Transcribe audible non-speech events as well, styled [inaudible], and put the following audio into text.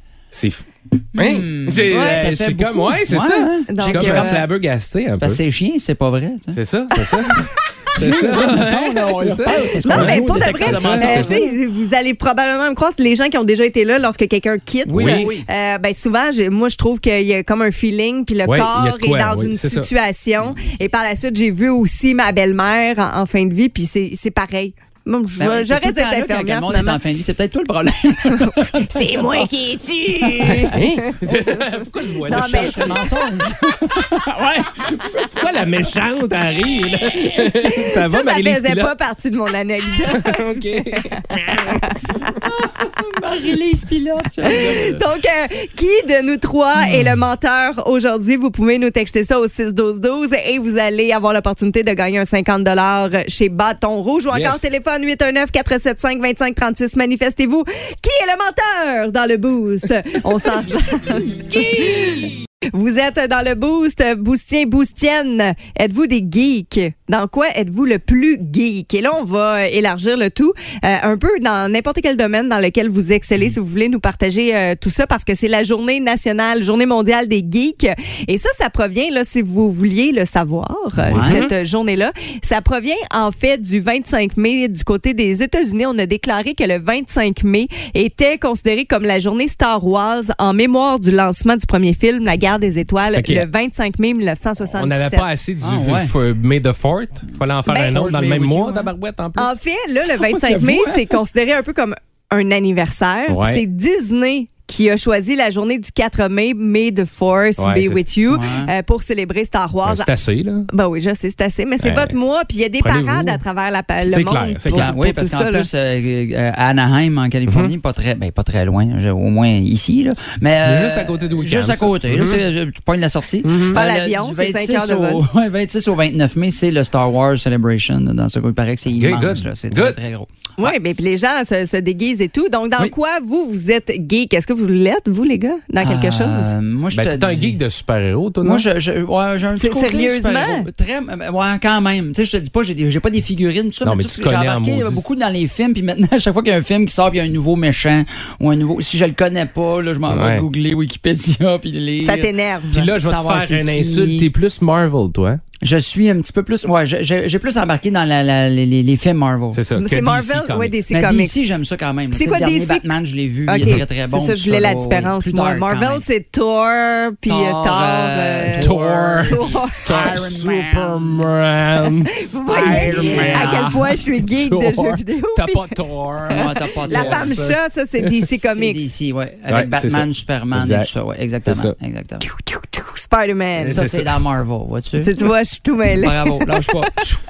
C'est fou. Hein? C'est Ouais, euh, ça fait c'est beaucoup. comme, ouais, c'est Ouais, ça. hein. J'ai Donc, comme euh, un flabbergasté un peu. Parce que c'est chien, c'est pas vrai. tu sais. C'est ça, c'est ça. C'est ça. on C'est leur ça. parle, qu'est-ce Non, qu'on mais joue, pour les de vrai, détecteurs de euh, mensonges? tu sais, vous allez probablement me croire, c'est les gens qui ont déjà été là lorsque quelqu'un quitte, Oui. euh, euh, ben souvent, j'ai- moi, je trouve qu'il y a comme un feeling, puis le Ouais, il y a corps de quoi, est dans oui, une c'est ça. situation. Et par la suite, j'ai vu aussi ma belle-mère en, en fin de vie, puis c'est c'est pareil. Bon, je- Ben oui, c'est tout le J'aurais dû temps être là quand infirmière, le monde est finalement. en fin de vie, c'est peut-être toi le problème. [laughs] C'est moi qui tue! Hein? Pourquoi le Non, voilà? Ah, mais [laughs] C'est un mensonge. Ouais. C'est quoi la méchante arrive? là? ça va, ça, ça Marie-Lise faisait Pilote? pas partie de mon anecdote. [laughs] OK. Marie-Lise Pilote. [laughs] Donc, euh, qui de nous trois est le menteur aujourd'hui? Vous pouvez nous texter ça au 6-12-12 et vous allez avoir l'opportunité de gagner un 50 chez Bâton Rouge ou encore Yes. téléphone 819-475-2536. Manifestez-vous. Qui est le menteur dans le boost? On s'en [laughs] Qui? Vous êtes dans le boost, boostien, boostienne. Êtes-vous des geeks? Dans quoi êtes-vous le plus geek? Et là, on va élargir le tout euh, un peu dans n'importe quel domaine dans lequel vous excellez, si vous voulez nous partager euh, tout ça, parce que c'est la journée nationale, journée mondiale des geeks. [laughs] Et ça, ça provient, là, si vous vouliez le savoir, euh, cette journée-là, ça provient en fait du 25 mai. Du côté des États-Unis, on a déclaré que le 25 mai était considéré comme la journée Star Wars en mémoire du lancement du premier film, La guerre des étoiles, Ok. le 25 mai 1977. On n'avait pas assez du Ah, ouais. f- May the 4th. Fallait en faire Ben, un autre dans le May même Weekend, mois, ouais. tabarouette, en plus. En fait, là, [laughs] le 25 j'avoue, mai, hein. c'est considéré un peu comme un anniversaire. Ouais. C'est Disney qui a choisi la journée du 4 mai, May the Force Ouais, c'est- be with you, Ouais. euh, pour célébrer Star Wars. C'est assez, là. Ben oui, je sais, c'est assez, mais c'est Ouais. votre mois, puis il y a des Prenez-vous. parades à travers la, pa- le Ben, C'est monde. clair, c'est pour- clair. pour oui, parce tout qu'en ça, là. plus, euh, euh, à Anaheim, en Mm-hmm. Californie, pas, très, ben, pas très loin, je- au moins ici. Là. Mais, euh, Mais juste à côté de Wickham, Juste à ça. côté. là, c'est- Tu pognes la sortie. Pas Euh, Mm-hmm. l'avion, du c'est cinq 26 heures de au- [laughs] ouais, 26 au 29 mai, c'est le Star Wars Celebration. là, Dans ce coup, il paraît que c'est Good, immense. good. là, C'est Good. très, très gros. Oui, mais puis les gens se, se déguisent et tout. Donc, dans Oui. quoi vous, vous êtes geek? Est-ce que vous l'êtes, vous, les gars, dans quelque Euh, chose? Moi, je Ben, te t'es un dis- geek de hein? super-héros, toi, non? Moi, je, je, ouais, j'ai un petit C'est côté sérieusement? super-héros. Très, euh, ouais, quand même. Tu sais, je te dis pas, j'ai, des- j'ai pas des figurines, tout ça, Non, mais tout tu ce que j'ai connais en embarqué, il y a maudit. beaucoup dans les films. Puis maintenant, [laughs] à chaque fois qu'il y a un film qui sort, puis il y a un nouveau méchant ou un nouveau. Si je le connais pas, là, je m'en Ouais. vais googler Wikipédia, [laughs] puis lire. Ça t'énerve. Puis là, je vais te Savoir faire c'est une qui. insulte. T'es plus Marvel, toi. Je suis un petit peu plus. Ouais, je- je- j'ai plus embarqué dans la, la- les, les- les films Marvel. C'est ça. C'est Marvel, oui, des... DC Mais Comics. DC, j'aime ça quand même. C'est Tu sais, quoi le dernier DC? Batman, je l'ai vu. Ok. Il est très, très bon. C'est ça, tout je voulais la là, ouais, différence. plus Moi, dark, quand Marvel, même. c'est Thor, puis euh, Thor. euh, Thor, euh, Thor. Superman. Vous voyez Spider-Man. à quel point je suis geek de Thor. jeux vidéo. T'as puis pas Thor. Ouais, t'as [laughs] pas La tort. femme chat, ça, c'est [laughs] DC C'est Comics. DC, ouais. Avec Ouais, c'est Batman, ça. Superman Exact. et tout ça, ouais. Exactement. C'est ça. Exactement. Spider-Man. Ça, C'est c'est ça. dans Marvel, vois-tu? Tu vois, je suis tout mêlé. Bravo, lâche pas.